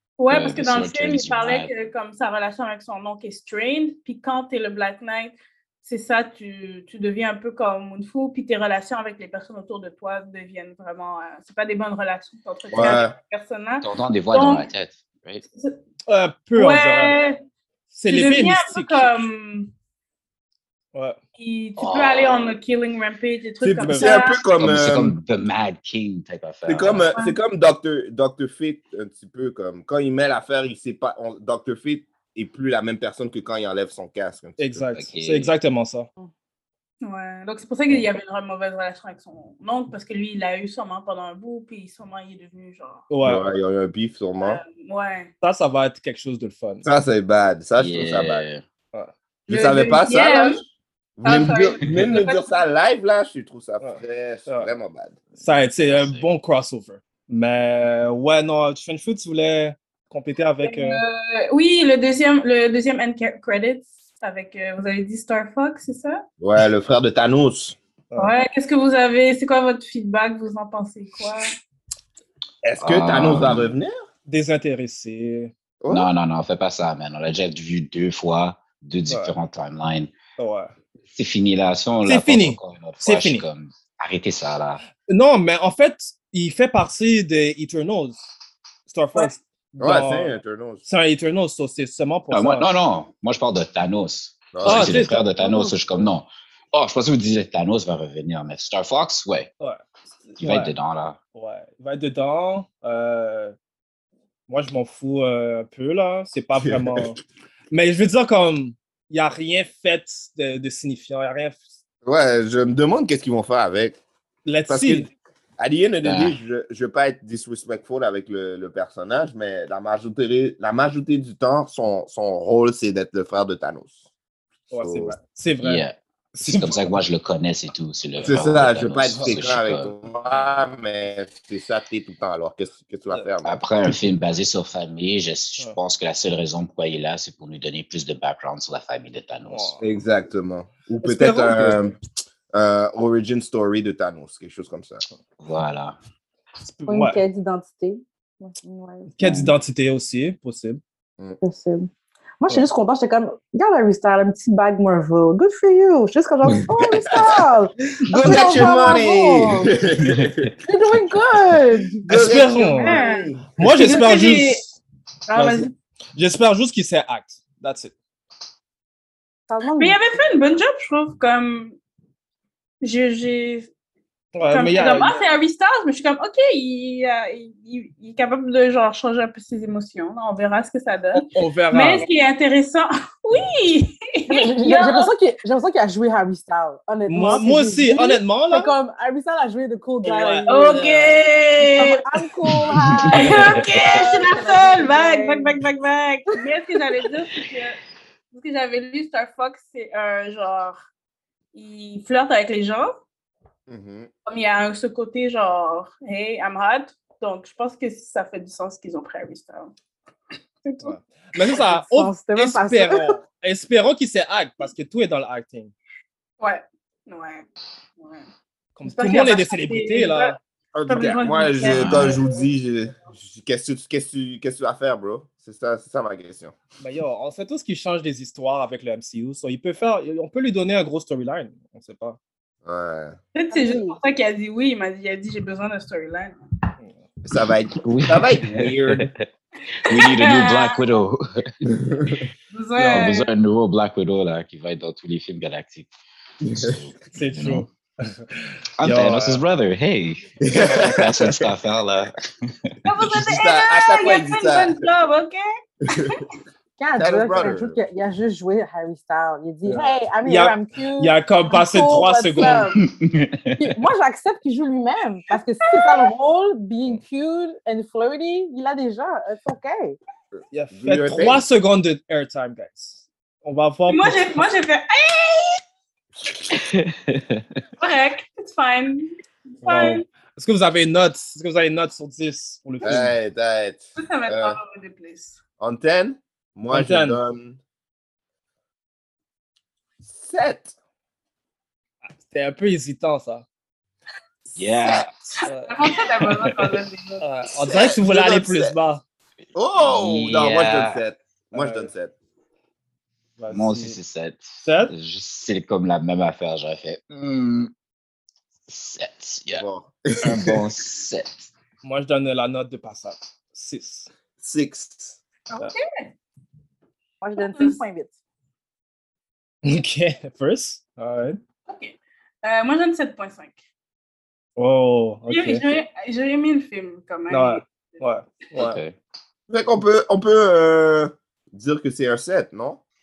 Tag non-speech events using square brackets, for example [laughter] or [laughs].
Ouais, Euh, parce que The dans le film, il parlait que comme sa relation avec son oncle est strained, puis quand tu es le Black Knight, c'est ça, tu, tu deviens un peu comme Moonfu, puis tes relations avec les personnes autour de toi deviennent vraiment... euh, c'est pas des bonnes relations entretiens Ouais. avec ces personnes-là. T'entends des voix dans la tête. right? Un peu. Ouais, C'est un peu mystique. comme... Ouais. puis tu Oh. peux aller en a killing rampage, des trucs comme vrai. C'est un ça. peu comme. C'est euh, comme The Mad King type affaire. C'est comme, là. euh, c'est comme Dr. Dr. Fate, un petit peu comme. Quand il met l'affaire, il sait pas. on- Dr. Fate est plus la même personne que quand il enlève son casque. Exact. C'est exactement ça. Ouais, donc c'est pour ça qu'il y avait une mauvaise relation avec son oncle, parce que lui, il l'a eu sûrement pendant un bout, puis sûrement il est devenu genre... Ouais. Ouais, il y a eu un beef sûrement. euh, ouais. Ça, ça va être quelque chose de fun. Ça, c'est bad. Ça, je trouve ça bad. Yeah. Je Le savais pas ça, là. Ah, me sorry. dire- vous venez de me dire ça live, là. Je trouve ça Ouais. très, c'est Ouais. vraiment bad. Ça c'est un bon crossover. Mais ouais, non, Fun Food, tu voulais compléter avec. euh, Euh, oui, le deuxième, le deuxième end credits, avec, euh, vous avez dit Star Fox, c'est ça? Ouais, le frère de Thanos. Ouais, qu'est-ce que vous avez, c'est quoi votre feedback? Vous en pensez quoi? Est-ce que Ah. Thanos va revenir? Désintéressé. Ouais. Non, non, non, fais pas ça, man. On l'a déjà vu deux fois, deux différentes timelines. Ouais. C'est fini là. Si C'est fini. C'est fini. comme, arrêtez ça là. Non, mais en fait, il fait partie des Eternals. Star Fox. Ouais, c'est un Eternals. C'est un Eternals, so c'est seulement pour Ah, ça. moi, non, non, moi je parle de Thanos. Ah, que Ah, c'est le frère de Thanos. Je suis comme, non. Oh, je pensais que vous disiez Thanos va revenir, mais Star Fox, ouais, Ouais. il va Ouais. être dedans là. Ouais, il va être dedans. Euh, Moi, je m'en fous euh, un peu, là. C'est pas [laughs] vraiment... Mais je veux dire, comme, n'y a rien fait de, de signifiant. Il n'y a rien... Ouais, je me demande qu'est-ce qu'ils vont faire avec. Let's Parce see. que, à the end of the Ah. day, je ne veux pas être disrespectful avec le, le personnage, mais la majorité, la majorité du temps, son, son rôle, c'est d'être le frère de Thanos. Ouais, c'est vrai. C'est vrai. Yeah. C'est comme ça que moi je le connais, c'est tout. C'est C'est ça, je veux pas être suis avec toi, mais c'est ça t'es tout le temps. Alors, qu'est-ce que tu vas faire? Après un film basé sur famille, je, je pense que la seule raison pourquoi il est là, c'est pour nous donner plus de background sur la famille de Thanos. Exactement. Ou peut-être Espérons que- un, un origin story de Thanos, quelque chose comme ça. Voilà. Ou une Ouais. quête d'identité. Ouais, Quête d'identité aussi, possible. possible. Moi, je suis juste contente. J'étais comme, regarde Harry Styles, un petit bag Marvel. Good for you. Je suis juste comme, genre, oh, Harry Styles. Go [laughs] Oh, get your money! [laughs] You're doing good. Espérons. Moi, j'espère juste... Ah, Vas-y. J'espère juste qu'il sait act. That's it. Mais il avait fait une bonne job, je trouve, comme... J'ai... Ouais, comme, mais a- ah, c'est Harry Styles, mais je suis comme, OK, il, euh, il- il est capable de, genre, changer un peu ses émotions. là. On verra ce que ça donne. on verra. Mais ce qui est intéressant... [laughs] Oui! J'ai l'impression qu'il j'ai l'impression qu'il a joué Harry Styles, honnêtement. Moi, moi aussi, honnêtement, là. C'est comme Harry Styles a joué The Cool Guy. Ouais. OK! I'm cool, hi. [laughs] OK, je suis la seule! Back, back, back, back, back! Mais ce que j'allais dire, c'est que ce que j'avais lu, Star Fox, c'est un genre... Il flirte avec les gens. Mhm. Comme il y a ce côté genre, hey, I'm hot. Donc, je pense que ça fait du sens qu'ils ont pris Harry Styles. C'est tout. Ouais. Mais c'est ça. Oh, c'était même pas ça. espérons. espérons qu'il sait act parce que tout est dans le acting. Ouais. Ouais. ouais. Comme J'espère tout le monde est des de- célébrités, là. Moi, je, comme je vous dis, je- je- qu'est-ce que tu- qu'est-ce que tu qu'est-ce que tu vas faire, bro? C'est ça, c'est ça ma question. Ben yo, on sait tous qu'il change des histoires avec le MCU. So il peut faire, on peut lui donner un gros storyline. On sait pas. Ouais. Peut-être c'est juste pour ça qu'il a dit oui. Il m'a dit, il a dit j'ai besoin d'un storyline. Ça va être, Oui. ça va être weird. [laughs] We need a new Black Widow. [laughs] on a Besoin. d'un nouveau Black Widow là, qui va être dans tous les films galactiques. [laughs] C'est true. I'm Yo, Thanos' euh, brother. Hey! That's what affaire là. Ah, vous êtes- dis Eh ça, à là, chaque dit OK? Quand il a- juste joué Harry Styles. Il a dit, Yeah. hey, I'm here, a- I'm cute. Il a comme passé cool, trois what's secondes. [laughs] Puis moi, j'accepte qu'il joue lui-même. Parce que si c'est ça le rôle, being cute and flirty, il a déjà. It's okay. Il a fait trois thing. secondes de airtime, guys. On va voir. Moi, j'ai moi, j'ai fait, hey, [laughs] correct, it's fine. It's fine. Bon. Est-ce que vous avez une note? Est-ce que vous avez une note sur 10 pour le film? Ouais, tête. Ça, va être Euh, all over the place. En 10, moi, je 10. donne 7. C'était un peu hésitant, ça. [laughs] Yeah! Ouais. Ouais. [laughs] On dirait que tu voulais aller plus bas. Oh! Non, moi, je Yeah. donne 7. Moi, je donne 7. Vas-y. Moi aussi, c'est 7. Sept? C'est comme la même affaire. J'aurais fait 7. Yeah. Bon. Un [laughs] bon 7. Moi, je donne la note de passage. 6. 6. OK. Moi, je donne 6.8. OK. [laughs] First? Alright. OK. Euh, moi, je donne 7.5. Oh, OK. J'ai- aimé le film, quand même. Ouais. Ouais. Ouais. Ok. Fait qu'on peut, on peut euh, dire que c'est un 7, non?